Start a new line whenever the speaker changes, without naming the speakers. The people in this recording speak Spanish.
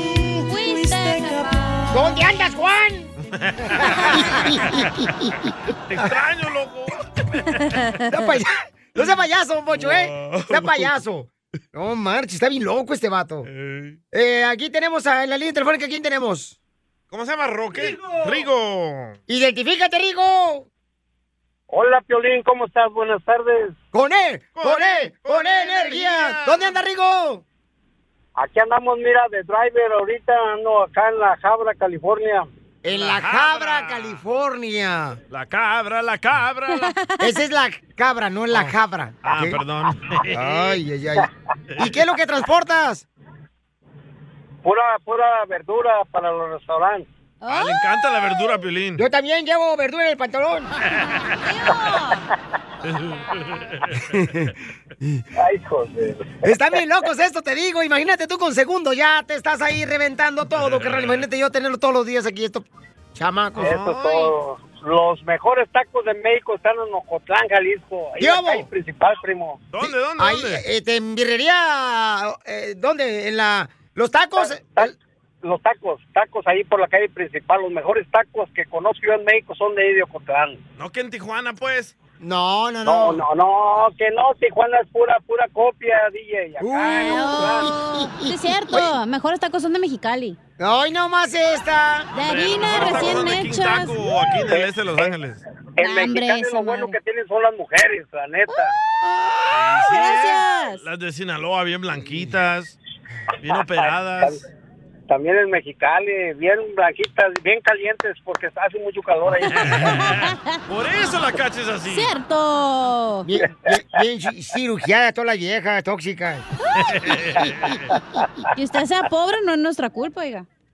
¿Dónde andas, Juan?
Te extraño,
loco.
No, paya- no sea payaso, Pocho, ¿eh? Sea payaso. No marches, está bien loco este vato. Eh, aquí tenemos a, en la línea telefónica, ¿quién tenemos?
¿Cómo se llama Roque? Rigo.
Identifícate, Rigo.
Hola, Piolín, ¿cómo estás? Buenas tardes.
Con él, con él, con él, energía. ¿Dónde anda Rigo?
Aquí andamos, mira, de driver. Ahorita ando acá en La Jabra, California.
En La Cabra, California.
La cabra, la cabra. la-
Esa es la cabra, no es la cabra.
Ah, perdón.
Ay, ay, ay. ¿Y qué es lo que transportas?
Pura, pura verdura para los restaurantes.
Ah, le encanta la verdura, Piolín.
Yo también llevo verdura en el pantalón.
Ay, joder.
Están bien locos esto, te digo. Imagínate tú con segundo, ya te estás ahí reventando todo, carnal. Imagínate yo tenerlo todos los días aquí, esto, chamaco.
Eso es todo. Los mejores tacos de México están en Ocotlán, Jalisco. Ahí en la
¿Cómo?
calle principal, primo.
¿Dónde, dónde,
Ahí, este, en birrería, eh, ¿dónde? En la, los tacos.
Este,
Los tacos, tacos ahí por la calle principal. Los mejores tacos que conozco yo en México son de ahí de Ocotlán.
No que en Tijuana, pues.
No, no,
no. No, no, que no. Tijuana es pura, pura copia, DJ. Acá en Ocotlán.
Sí, es cierto. Mejores tacos son de Mexicali.
¡Ay, no más esta!
De
Hombre,
harina,
nosotros estamos
recién
hablando de King
hechas.
Taco, aquí en el este de Los Ángeles.
En Mexicali lo bueno que tienen son las mujeres, la neta.
gracias. Las de Sinaloa, bien blanquitas, bien operadas.
También en Mexicali, bien blanquitas, bien calientes, porque hace mucho calor ahí.
Por eso la cacha es así.
¡Cierto!
Bien, bien, bien cirugiadas todas las viejas, tóxicas.
Que usted sea pobre no es nuestra culpa, oiga.